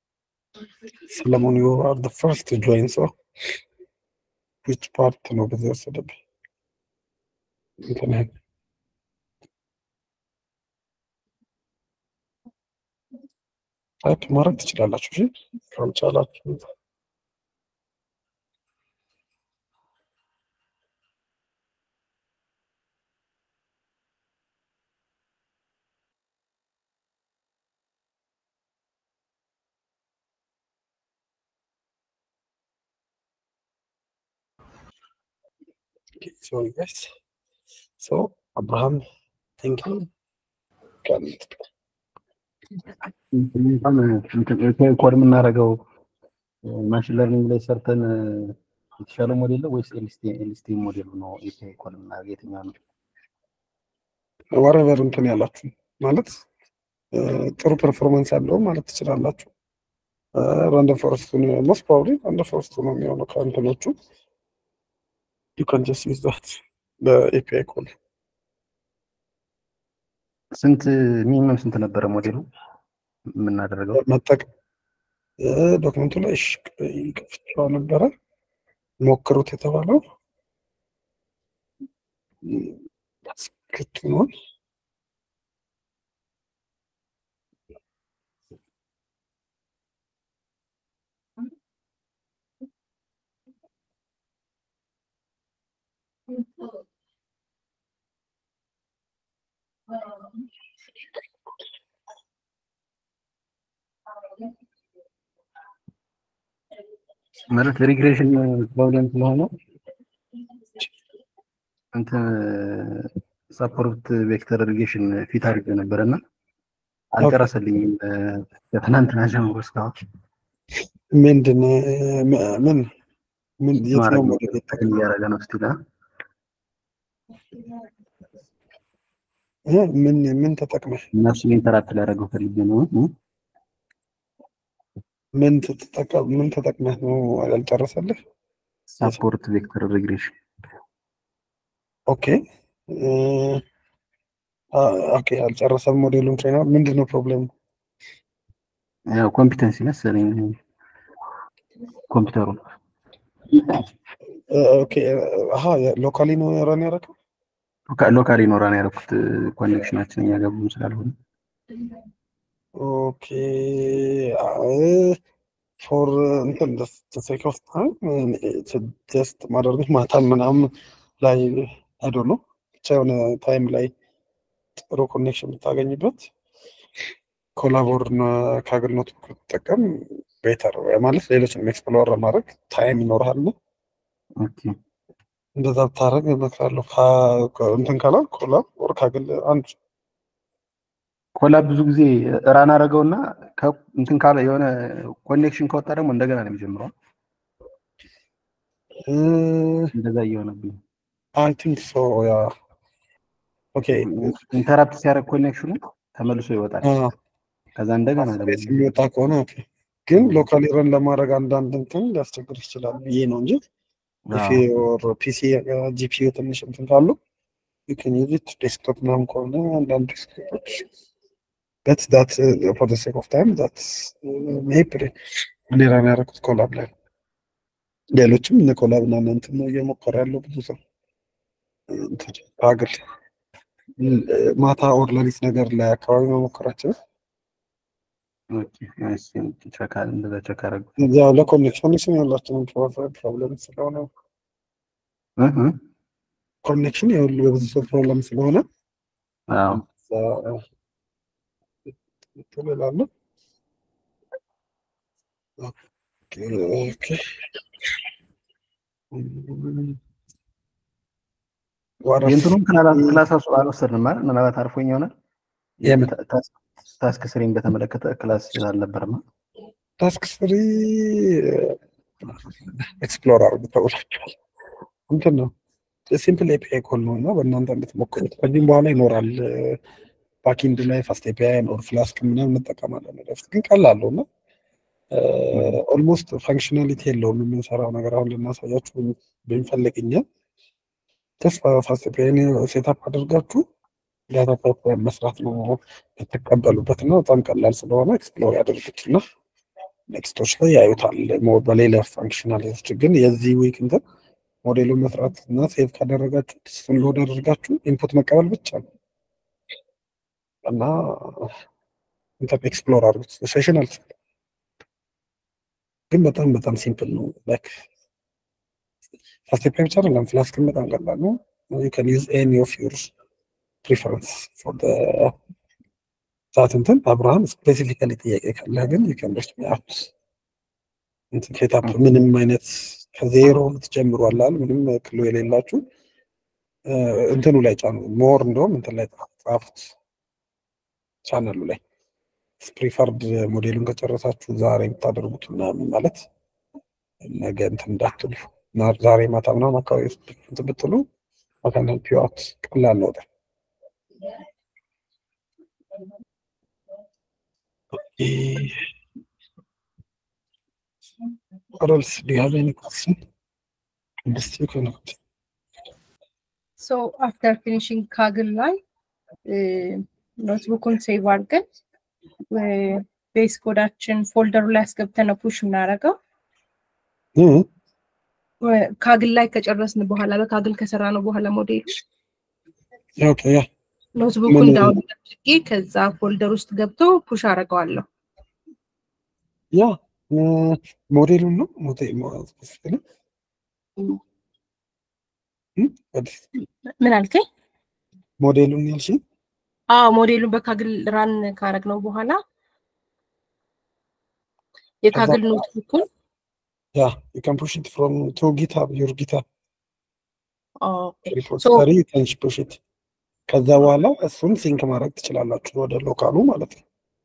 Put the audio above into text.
Solomon, you are the first to join, so which part of the setup? Internet. ታይፕ ማድረግ ትችላላችሁ። እሺ ካልቻላችሁ So yes. So Abraham thinking can ኮድ የምናደርገው ማሽን ለርኒንግ ላይ ሰርተን የተሻለ ሞዴል ነው ወይስ ኤልስቲ ሞዴሉ ነው? ኤፒአይ ኮድ የምናደርገው የትኛው ነው? ወረቨር እንትን ያላችሁ ማለት ጥሩ ፐርፎርማንስ ያለው ማለት ትችላላችሁ። ራንደም ፎረስቱን ሞስት ፕሮባብሊ ራንደም ፎረስቱ ነው የሚሆነው ከእንትኖቹ ዩ ካን ጀስት ዩዝ ዛት በኤፒአይ ኮድ ስንት ሚኒመም ስንት ነበረ ሞዴሉ የምናደርገው? መጠቀም ዶክመንቱ ላይ እሺ ከፍቼው ነበረ። ሞክሩት የተባለው ስክሪፕቱ ማለት ሪግሬሽን ፕሮብሌም ስለሆነ እንትን ሰፖርት ቬክተር ሪግሬሽን ፊት አድርጌ ነበረ እና አልጨረሰልኝም ከትናንትና ጀምሮ እስካሁን። ምንድን ምን ምን እያደረገ ነው ስቲል ምን ምን ተጠቅመህ እነሱ ኢንተራክት ሊያደርገው ፈልጌ ነው? ምን ተጠቀም ምን ተጠቅመህ ነው ያልጨረሰልህ? ሰፖርት ቬክተር ሪግሬሽን ኦኬ ኦኬ አልጨረሰም ሞዴሉን ትሬነር ምንድን ነው ፕሮብሌሙ? ያው ኮምፒተንሲ መሰለኝ ኮምፒውተሩ ኦኬ አሀ ሎካሊ ነው ረን ያደረገው? ሎካሊ ኖራን ያደረኩት ኮኔክሽናችን እያገቡም ስላልሆነ። ኦኬ። ፎር እንትን ሴክ ኦፍ ታይም ጀስት ማደርገት ማታም ምናምን ላይ አይዶ ነው ብቻ የሆነ ታይም ላይ ጥሩ ኮኔክሽን ብታገኝበት ኮላቦር ከአገልግሎት ብትጠቀም ቤተር። ማለት ሌሎችንም ኤክስፕሎር ለማድረግ ታይም ይኖርሃል ነው ኦኬ እንደዛ ብታደረግ እመክራለሁ። እንትን ካላል ኮላብ ወር ካገል አንድ ኮላብ ብዙ ጊዜ ራን አደረገውና እንትን ካለ የሆነ ኮኔክሽን ከወጣ ደግሞ እንደገና ነው የሚጀምረው። እንደዛ እየሆነብኝ አይ ቲንክ ሶ ያ ኦኬ ኢንተራፕት ሲያደርግ ኮኔክሽኑ ተመልሶ ይወጣል። ከዛ እንደገና የሚወጣ ከሆነ ኦኬ። ግን ሎካሊ ረን ለማድረግ አንዳንድ እንትን ሊያስቸግር ይችላል ብዬ ነው እንጂ ፒሲ ጂፒዩ ትንሽ እንትን ካሉ it ዴስክቶፕ ምናምን ከሆነ አንዳንድ ዴስክቶፖች በት ዳት ፎር ዘ ሴክ ኦፍ ታይም ዳት ሜይ እኔ ያደረኩት ኮላብ ላይ ሌሎችም እነ ኮላብ እና እንትን ነው እየሞከረ ያለው ብዙ ሰው። በሀገር ማታ ኦር ሌሊት ነገር ላይ አካባቢ መሞከራቸው ኦኬ፣ እሺ፣ ቼክ አለ እንደዛ ቼክ አደረጉ። ያው ለኮኔክሽን ያላቸውን ፕሮብለም ስለሆነ ኮኔክሽን የብዙ ሰው ፕሮብለም ስለሆነ አዎ ትላለ የእንትኑን ክላስ አልወሰድንም አይደል? ምናልባት አርፎኝ ይሆናል። ታስክ ስሪን በተመለከተ ክላስ አልነበረም። ታስክ ስሪ ኤክስፕሎር አርጉ ተብላችኋል። እንትን ነው ሲምፕል ኤፒአይ ኮል ነው እና በእናንተ እንድትሞክሩት ከዚህም በኋላ ይኖራል። ባኪንድ ላይ ፋስት ኤፒአይን ኦር ፍላስክ ምናምን እንጠቀማለን። ወደፊት ግን ቀላል ነው እና ኦልሞስት ፋንክሽናሊቲ የለውም የምንሰራው ነገር። አሁን ልናሳያችሁ ብንፈልግ እኛ ፋስት ኤፒአይን ሴታፕ አድርጋችሁ ዳታ መስራት ነው የምትቀበሉበት እና በጣም ቀላል ስለሆነ ኤክስፕሎር ያደርጉት እና ኔክስቶች ላይ ያዩታል። በሌላ ፋንክሽናሊቲዎች ግን የዚህ ዊክ እንትን ሞዴሉን መስራት እና ሴቭ ካደረጋችሁ እሱን ሎድ አድርጋችሁ ኢንፑት መቀበል ብቻ ነው እና እንትን ኤክስፕሎር አድርጉት። ሴሽን አልሰጠም ግን በጣም በጣም ሲምፕል ነው። ላይክ ፋስት ብቻ አይደለም፣ ፍላስክን በጣም ቀላል ነው። ዩ ካን ዩዝ ኤኒ ኦፍ ዩር ፕሪፈረንስ ፎር ዛት እንትን አብርሃም ስፔሲፊካሊ ጥያቄ ካለህ ግን ዩ ካን ሪች ሚ አውት እንትን ሴታፕ ምንም አይነት ከዜሮ የምትጀምሩ አላል ምንም ክሎ የሌላችሁ እንትኑ ላይ ጫኑ። ሞር እንደውም እንትን ላይ ጻፉት ቻናሉ ላይ ፕሪፈርድ ሞዴሉን ከጨረሳችሁ ዛሬ የምታደርጉት ምናምን ማለት ነገ እንትን እንዳትሉ ዛሬ ማታ ምናምን አካባቢ ብትሉ ቀላል ነው Okay. What else? Do you have any question? This you cannot. So after finishing Kaggle Live, uh, ኖትቡኩን ሴቭ አድርገን ቤስ ኮዳችን ፎልደሩ ላይ አስገብተን ነው ፑሽ የምናደርገው። ካግል ላይ ከጨረስን በኋላ Kaggle ከሰራ ነው modi. ሞዴል ኦኬ ያ ዳውንሎድ አድርጌ ከዛ ፎልደር ውስጥ ገብቶ ፑሽ አደርገዋለሁ። ያ ሞዴሉን ነው? ምን አልከኝ? ሞዴሉን ያልሽኝ? አዎ ሞዴሉን በካግል ራን ካረግነው በኋላ የካግል ኖትቡኩን ያ ዩ ካን ፑሽ ኢት ፍሮም ቱ ጊታብ ዩር ጊታብ ኦኬ። ሶ ሪፖዚተሪ ቴንሽ ፑሽ ኢት ከዛ በኋላ እሱን ሲንክ ማድረግ ትችላላችሁ ወደ ሎካሉ ማለት ነው።